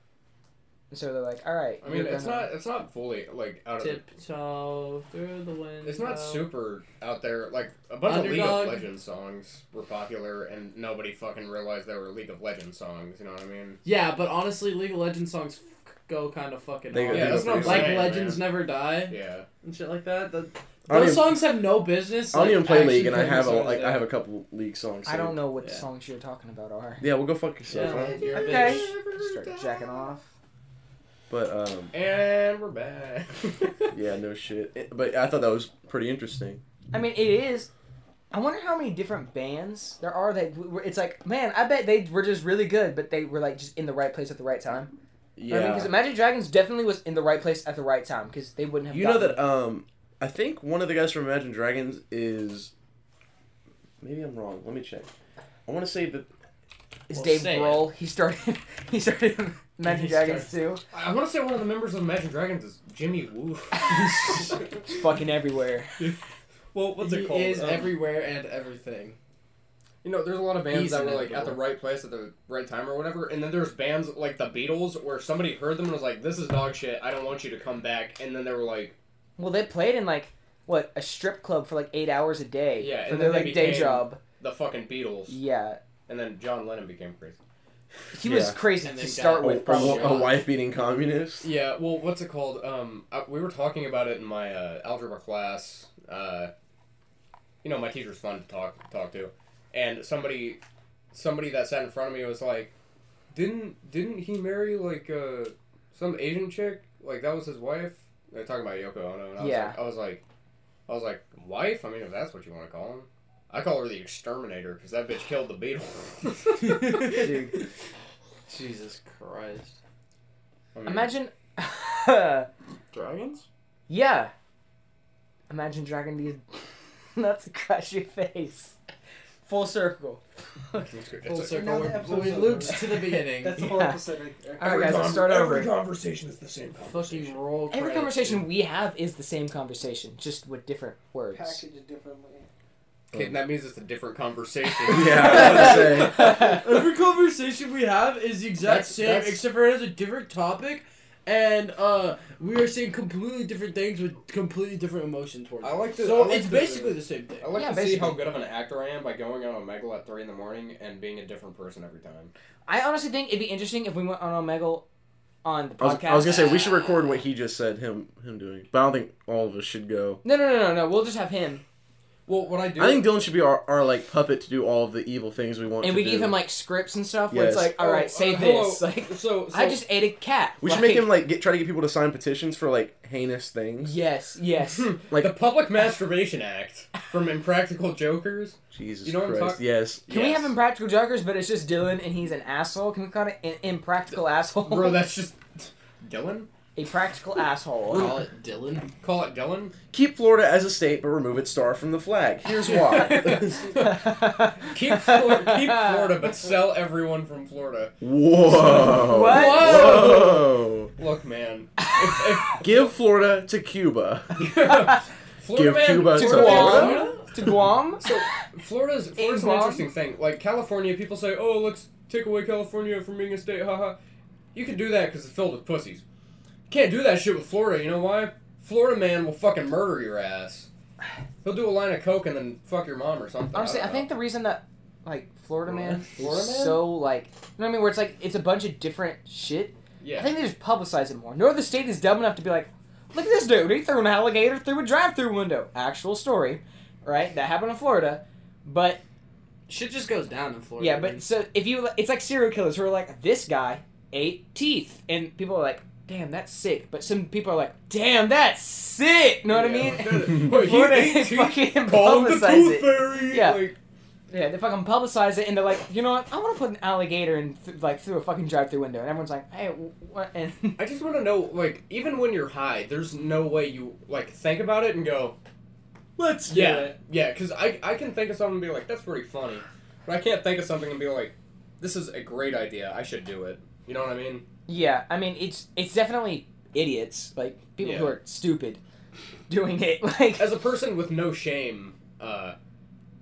And so they're like, "All right." I mean, you're it's gonna- not. It's not fully like out of. the- Tiptoe through the window. It's not super out there. Like a bunch of Underdog. League of Legends songs were popular, and nobody fucking realized they were League of Legends songs. You know what I mean? Yeah, but honestly, League of Legends songs f- go kind of fucking. They go- hard. Yeah, that's what I'm like saying, Legends Never Die Yeah. and shit like that. The, I don't those even- songs have no business. I don't like, even play action League, and I figure have a, songs like I there. have a couple League songs. I don't know what the Yeah. songs you're talking about are. Yeah, we'll go fuck yourself. Yeah. huh? you're a Okay. bitch. Just Start jacking off. But um, And we're back. yeah, no shit. It- but I thought that was pretty interesting. I mean, it is. I wonder how many different bands there are that w- were- it's like, man, I bet they were just really good, but they were like just in the right place at the right time. Yeah, I mean, because Imagine Dragons definitely was in the right place at the right time because they wouldn't have. you know gotten- that um, I think one of the guys from Imagine Dragons is. Maybe I'm wrong. Let me check. I want to say that It's Well, Dave say it. Grohl. He started. He started in Imagine He Dragons too. I want to say one of the members of Imagine Dragons is Jimmy Woo. It's fucking everywhere. well, he is everywhere and everything. You know, there's a lot of bands He's that an were like at adorable. the right place at the right time or whatever, and then there's bands like the Beatles where somebody heard them and was like, "This is dog shit. I don't want you to come back." And then they were like, Well, they played in like what a strip club for like eight hours a day. Yeah, for and their then they like day became- job. "The fucking Beatles." Yeah, And then John Lennon became crazy. he was Yeah. crazy And to then start got- a, with. Probably. oh, wife beating communist. Yeah, well, what's it called? Um, I, we were talking about it in my uh, algebra class. Uh, you know, my teacher's fun to talk talk to, and somebody, somebody that sat in front of me was like, "Didn't didn't he marry like uh, some Asian chick? Like that was his wife?" They're talking about Yoko Ono, and I was Yeah. like, I was like, I was like, wife. I mean, if that's what you want to call him, I call her the exterminator because that bitch killed the Beatles. Dude. Jesus Christ. I mean, Imagine. Dragons? yeah. Imagine dragging these nuts across your face. Full circle. it's good. Full It's a- circle. now We're, that we episode's looped over. to the beginning. That's the whole Yeah. episode. uh, Right there. All right, guys, let's start every over. conversation is the same conversation. Fucking roll. Every credits, conversation dude. we have is the same conversation, just with different words. Package it differently. Okay, that means it's a different conversation. Yeah, I was gonna say. Every conversation we have is the exact That's- same, that's- except for it has a different topic, and uh, we are saying completely different things with completely different emotion towards. I it. like the- So I like it's the- basically the same thing. I like Yeah, to see basically. how good of an actor I am by going on Omegle at three in the morning and being a different person every time. I honestly think it'd be interesting if we went on Omegle on the I was, podcast. I was gonna say we should record what he just said him him doing, but I don't think all of us should go. No, no, no, no, no. We'll just have him, Well, what I do, I think Dylan should be our, our like puppet to do all of the evil things we want. and to we do. give him like scripts and stuff. Where it's Yes. like, all right, say uh, this. hello. Like, so, so I just ate a cat. We should Like, make him like get try to get people to sign petitions for like heinous things. Yes, yes. Like the Public Masturbation Act from Impractical Jokers. Jesus You know what I'm Christ, talking- yes. Can we have Impractical Jokers, but it's just Dylan and he's an asshole? Can we call it an impractical asshole? Bro, that's just Dylan. a practical asshole. Call it Dylan. Call it Dylan. Keep Florida as a state, but remove its star from the flag. Here's why. Keep Florida, keep Florida, but sell everyone from Florida. Whoa. What? Whoa. Look, man. If, Give Florida to Cuba. if, Florida Give man, Cuba to to Florida. Guam? to Guam? So Florida's Florida's an Guam? interesting thing. Like California, people say, "Oh, let's take away California from being a state." Haha. You can do that because it's filled with pussies. Can't do that shit with Florida. You know why? Florida man will fucking murder your ass. He'll do a line of coke and then fuck your mom or something. Honestly, I don't think know. the reason that like Florida Man Florida is Man? so like you know what I mean, where it's like it's a bunch of different shit. I yeah. think they just publicize it more. No other state is dumb enough to be like, look at this dude, he threw an alligator through a drive-through window. Actual story, right? That happened in Florida, but Shit just goes down in Florida. yeah, man. but so if you, it's like serial killers who are like, this guy ate teeth, and people are like, damn, that's sick. But some people are like, damn, that's sick. Know what I mean? Wait, he Florida ate is teeth? fucking Call him the publicize tooth it. fairy. Yeah. Like, Yeah, they fucking publicize it, and they're like, you know what? I want to put an alligator in, th- like, through a fucking drive-through window, and everyone's like, hey, wh- what? And I just want to know, like, even when you're high, there's no way you like think about it and go, let's yeah, yeah, because I I can think of something and be like, that's pretty funny, but I can't think of something and be like, this is a great idea. I should do it. You know what I mean? Yeah, I mean, it's it's definitely idiots, like people who Yeah. are stupid, doing it. Like, As a person with no shame, uh,